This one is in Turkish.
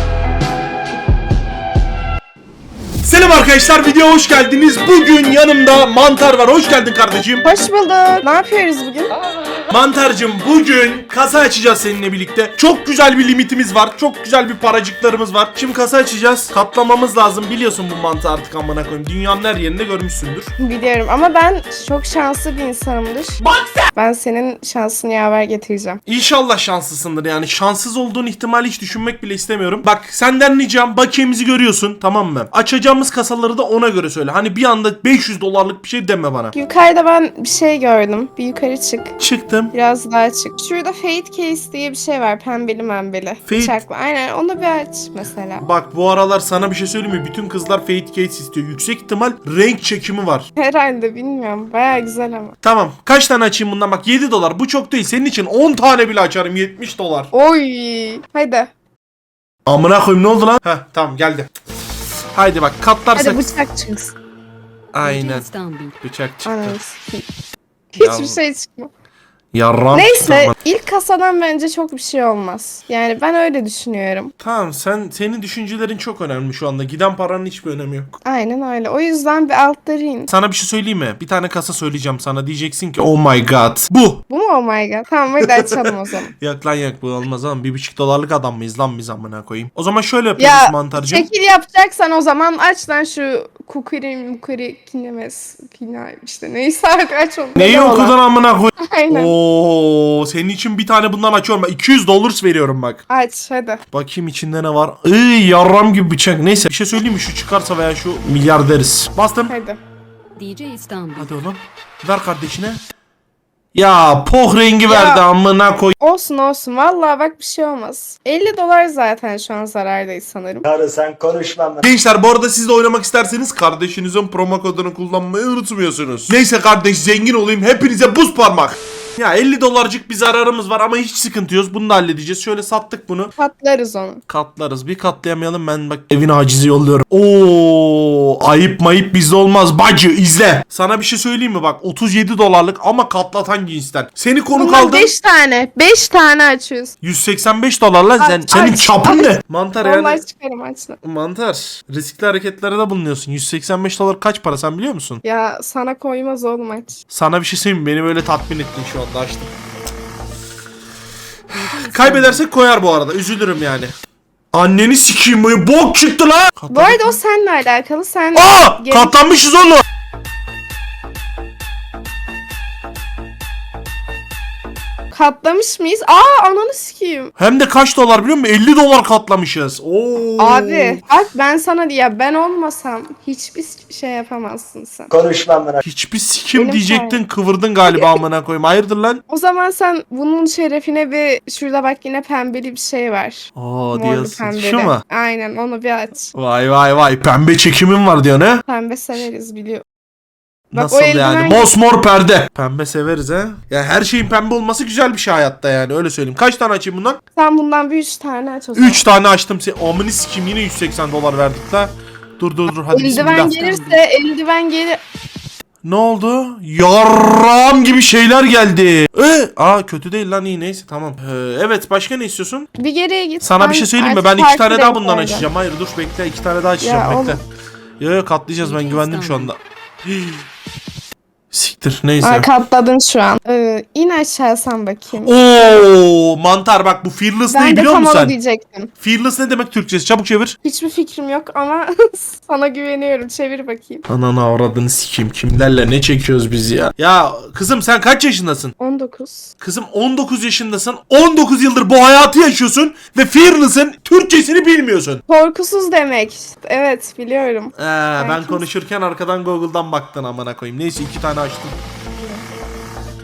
Selam arkadaşlar videoya hoş geldiniz. Bugün yanımda mantar var. Hoş geldin kardeşim. Hoş bulduk. Ne yapıyoruz bugün? Mantarcım bugün kasa açacağız seninle birlikte. Çok güzel bir limitimiz var. Çok güzel bir paracıklarımız var. Şimdi kasa açacağız. Katlamamız lazım. Biliyorsun bu mantı artık amına koyayım. Dünyanın her yerinde görmüşsündür. Biliyorum ama ben çok şanslı bir insanımdır. Ben senin şansını yaver getireceğim. İnşallah şanslısındır yani. Şanssız olduğun ihtimali hiç düşünmek bile istemiyorum. Bak senden ricam bakiyemizi görüyorsun tamam mı? Açacağımız kasaları da ona göre söyle. Hani bir anda 500 dolarlık bir şey deme bana. Yukarıda ben bir şey gördüm. Bir yukarı çık. Çıktım. Biraz daha çık. Şurada Fate Case diye bir şey var. Pembeli membeli. Fate- Bıçaklı. Aynen onu bir aç mesela. Bak bu aralar sana bir şey söyleyeyim mi? Bütün kızlar Fate Case istiyor. Yüksek ihtimal renk çekimi var. Herhalde bilmiyorum. Baya güzel ama. Tamam. Kaç tane açayım bundan? Bak 7 dolar. Bu çok değil. Senin için 10 tane bile açarım. 70 dolar. Oy. Hadi. Amına koyayım ne oldu lan? Heh tamam geldi. Haydi bak katlarsak. Hadi bıçak çıksın. Aynen. İstanbul. Bıçak çıktı. Ananı sikeyim. Hiçbir şey çıkma. Yarram Neyse ilk kasadan bence çok bir şey olmaz. Yani ben öyle düşünüyorum. Tamam sen senin düşüncelerin çok önemli şu anda. Giden paranın hiçbir önemi yok. Aynen öyle. O yüzden bir altları in. Sana bir şey söyleyeyim mi? Bir tane kasa söyleyeceğim sana. Diyeceksin ki oh my god. Bu. Bu mu oh my god? Tamam hadi açalım o zaman. Yok lan yok bu olmaz ama bir buçuk dolarlık adam mıyız lan biz amına koyayım. O zaman şöyle yapıyoruz ya mantarcığım. şekil yapacaksan o zaman aç lan şu kukuri mukuri kinemes pina işte neyse aç onu. Neyi okudun amına koy? Aynen. Oo, senin için bir tane bundan açıyorum. Bak 200 dollars veriyorum bak. Aç hadi. Bakayım içinde ne var. Iy yarram gibi bıçak. Neyse bir şey söyleyeyim mi? Şu çıkarsa veya şu milyar deriz. Bastım. Hadi. DJ İstanbul. Hadi oğlum. Ver kardeşine. Ya poh rengi Ya. verdi amına koy. Olsun olsun. Vallahi bak bir şey olmaz. 50 dolar zaten şu an zarardayız sanırım. Karı sen konuşma. Gençler bu arada siz de oynamak isterseniz kardeşinizin promo kodunu kullanmayı unutmuyorsunuz. Neyse kardeş zengin olayım hepinize buz parmak. Ya 50 dolarcık bir zararımız var ama hiç sıkıntı yok. Bunu da halledeceğiz. Şöyle sattık bunu. Patlarız onu. Katlarız. Bir katlayamayalım ben bak evin acizi yolluyorum. Oo, ayıp mayıp bizde olmaz bacı izle. Sana bir şey söyleyeyim mi bak 37 dolarlık ama katlatan cinsten. Seni konuk Bundan aldım. 5 tane. 5 tane açıyoruz. 185 dolarla sen Aç, senin aç, çapın aç. ne? Mantar yani. Vallahi çıkarım açla. Mantar. Riskli hareketlere de bulunuyorsun. 185 dolar kaç para sen biliyor musun? Ya sana koymaz oğlum aç. Sana bir şey söyleyeyim mi? Beni böyle tatmin ettin şu anda açtım. Kaybedersek koyar bu arada. Üzülürüm yani. Anneni sikeyim bok çıktı lan. Bu arada o seninle alakalı. Sen Aa! Geri- Katlanmışız oğlum. Katlamış mıyız? Aa ananı sikeyim. Hem de kaç dolar biliyor musun? 50 dolar katlamışız. Oo. Abi bak ben sana diye ben olmasam hiçbir şey yapamazsın sen. Konuşma lan. Hiçbir sikim Benim diyecektin sayem. kıvırdın galiba amına koyayım. Hayırdır lan? O zaman sen bunun şerefine bir şurada bak yine pembeli bir şey var. Aa Morlu diyorsun. pembeli. Şu mu? Aynen onu bir aç. Vay vay vay pembe çekimim var diyor ne? Pembe severiz biliyor. Bak, Nasıl o yani? eldiven- Mosmor perde. Pembe severiz ha. Ya her şeyin pembe olması güzel bir şey hayatta yani öyle söyleyeyim. Kaç tane açayım bundan? Sen bundan bir üç tane aç o zaman. 3 tane açtım. Se Amını sikim yine 180 dolar verdik la. Dur dur dur hadi Eldiven bismillah. gelirse eldiven gelir. Ne oldu? Yarram gibi şeyler geldi. Ee, aa kötü değil lan iyi neyse tamam. Ee, evet başka ne istiyorsun? Bir geriye git. Sana bir şey söyleyeyim mi? Ben iki tane daha bundan açacağım. Hayır dur bekle iki tane daha açacağım Ya bekle. oğlum. Yo yo katlayacağız ben güvendim şu anda. 嗯 Siktir neyse. Aa, katladın şu an. Ee, in aşağı sen bakayım. Oo mantar bak bu fearless ne ben de biliyor musun sen? diyecektim. Fearless ne demek Türkçesi? Çabuk çevir. Hiçbir fikrim yok ama sana güveniyorum. Çevir bakayım. Ananı avradını sikeyim. Kimlerle ne çekiyoruz biz ya? Ya kızım sen kaç yaşındasın? 19. Kızım 19 yaşındasın. 19 yıldır bu hayatı yaşıyorsun ve Fearless'ın Türkçesini bilmiyorsun. Korkusuz demek. Evet biliyorum. Ee, ben konuşurken arkadan Google'dan baktın amına koyayım. Neyse iki tane açtım.